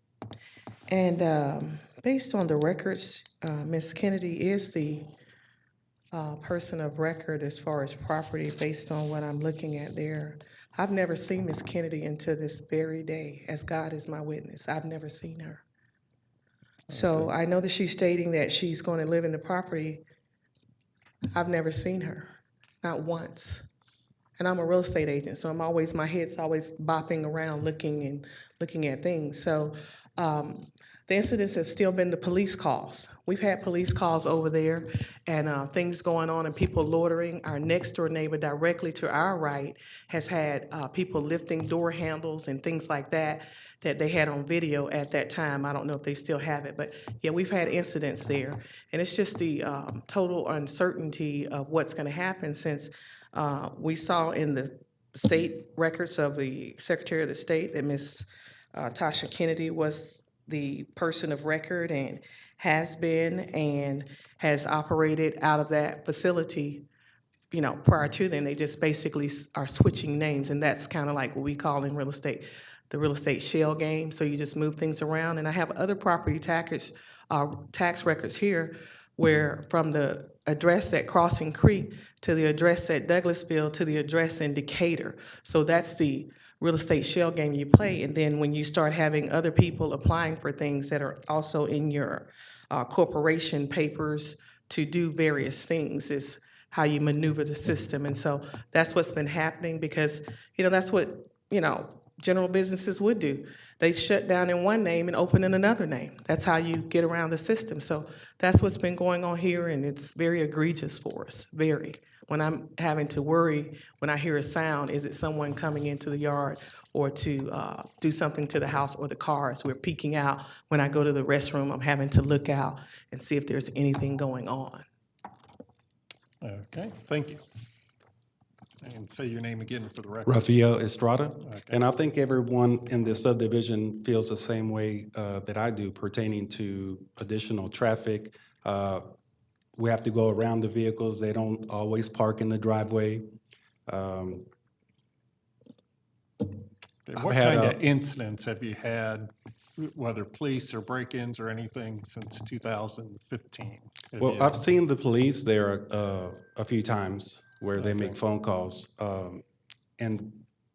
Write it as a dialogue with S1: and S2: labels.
S1: And um, based on the records, uh, Ms. Kennedy is the uh, person of record as far as property, based on what I'm looking at there. I've never seen Ms. Kennedy until this very day, as God is my witness. I've never seen her. So I know that she's stating that she's going to live in the property. I've never seen her, not once. And I'm a real estate agent, so I'm always, my head's always bopping around looking and looking at things. So um, the incidents have still been the police calls. We've had police calls over there and uh, things going on and people loitering. Our next door neighbor directly to our right has had uh, people lifting door handles and things like that that they had on video at that time. I don't know if they still have it, but yeah, we've had incidents there. And it's just the um, total uncertainty of what's going to happen since uh, we saw in the state records of the Secretary of the State that Ms. uh, Tasha Kennedy was the person of record and has been and has operated out of that facility, you know, prior to then. They just basically s- are switching names, and that's kind of like what we call in real estate, the real estate shell game. So you just move things around. And I have other property taxes, uh, tax records here where from the address at Crossing Creek to the address at Douglasville to the address in Decatur. So that's the real estate shell game you play. And then when you start having other people applying for things that are also in your uh, corporation papers to do various things is how you maneuver the system. And so that's what's been happening because, you know, that's what, you know, general businesses would do. They shut down in one name and open in another name. That's how you get around the system. So that's what's been going on here, and it's very egregious for us, very. When I'm having to worry, when I hear a sound, is it someone coming into the yard or to uh, do something to the house or the cars? We're peeking out. When I go to the restroom, I'm having to look out and see if there's anything going on.
S2: Okay, thank you. And say your name again for the record.
S3: Rafael Estrada. And I think everyone in this subdivision feels the same way uh, that I do pertaining to additional traffic. Uh, We have to go around the vehicles. They don't always park in the driveway. Um,
S2: Okay, What
S3: had uh,
S2: kind
S3: a-
S2: of incidents have you had, whether police or break-ins or anything, since 2015? Have
S3: Well,
S2: you-
S3: I've seen the police there uh, a few times where they make phone calls. Um, And